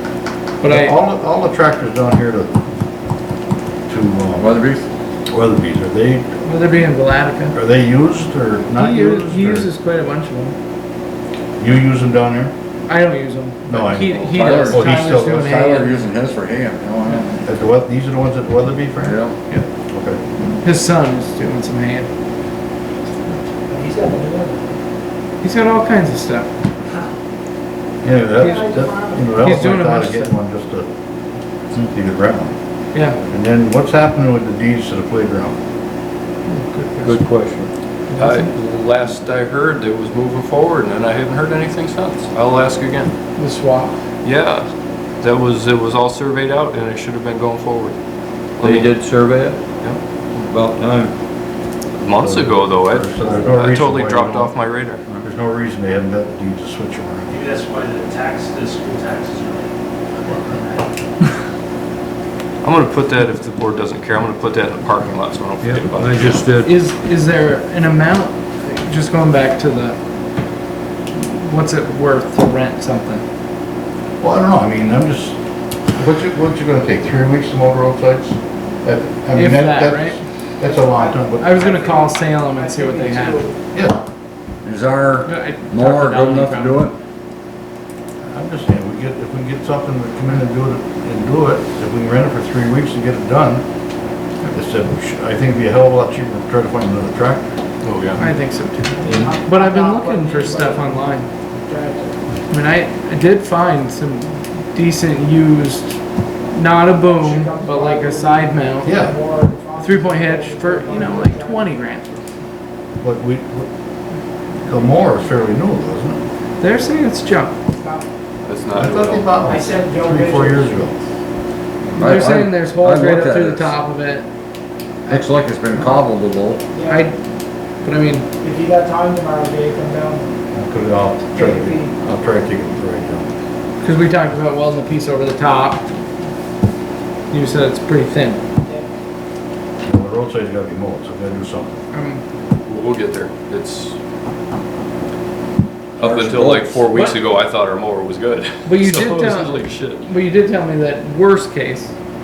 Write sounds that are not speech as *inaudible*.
But I, All, all the tractors down here to, to, uh, Weatherby's, Weatherby's, are they, whether it be in Velatica, Are they used or not he used? u- he or- uses quite a bunch of them. You use them down there I don't use them. No, I He, know. he Tyler- does. oh, he Tyler's still doing does. hay. Tyler and- using his for ham, you know, at the Weth, these are the ones at the Weatherby Fair? yeah. Yeah. Okay. His son is doing some hay. But he's got the new one. He's got all kinds of stuff. Yeah, that's, that, you know, that He's was doing my a thought bunch of of getting one just to, you could rent one. Yeah. And then what's happening with the deeds to the playground? Good question. I, last I heard, it was moving forward, and I haven't heard anything since. I'll ask again. The swap. Yeah, that was, it was all surveyed out, and it should have been going forward. They did survey it? Yeah. About time. Months ago, though, I, So there's no I reason totally why you dropped don't- off my radar. There's no reason they haven't got the deeds to switch around. Maybe that's why the tax, the school taxes are like. I'm gonna put that, if the board doesn't care, I'm gonna put that in the parking lot, so I don't forget Yeah, about I it. just did. Is, is there an amount, just going back to the, what's it worth to rent something? Well, I don't know, I mean, I'm just, what's it, what's it gonna take, three weeks to mow the roadsides? That- I mean, If that- that, that's- That's a long time, but, I was gonna call Salem and see what they had. yeah, Is our I talked to mower good Dominic enough to about do it? I'm just saying, we get, if we get something to come in and do it, and do it, if we can rent it for three weeks and get it done, I said, we should- I think it'd be a hell of a lot cheaper to try to find another tractor. Oh, yeah. I think so too. How- But I've been about what looking for anybody stuff online. drives it. I mean, I, I did find some decent used, not a boom, but like a side mount. Yeah, More- Three point hitch for, you know, like twenty grand. but we, Gilmore is fairly new, isn't it? They're saying it's junk. That's I not. thought they bought I one said Joe three, four years Richards. ago. I- I- They're saying there's holes I right looked up at through it. the top of it. Looks like it's been cobbled a little. I, Yeah, but I mean, if you got time tomorrow, Jay, come down. Could, I'll try to, I'll try to take it right now. cause we talked about welding a piece over the top. You said it's pretty thin. Well, The roadside's gotta be mowed, so we gotta do something. Um, We'll get there. It's, up until like four weeks What? ago, I thought our mower was good. *laughs* But you So did it was tell- Like shit. But you did tell me that worst case,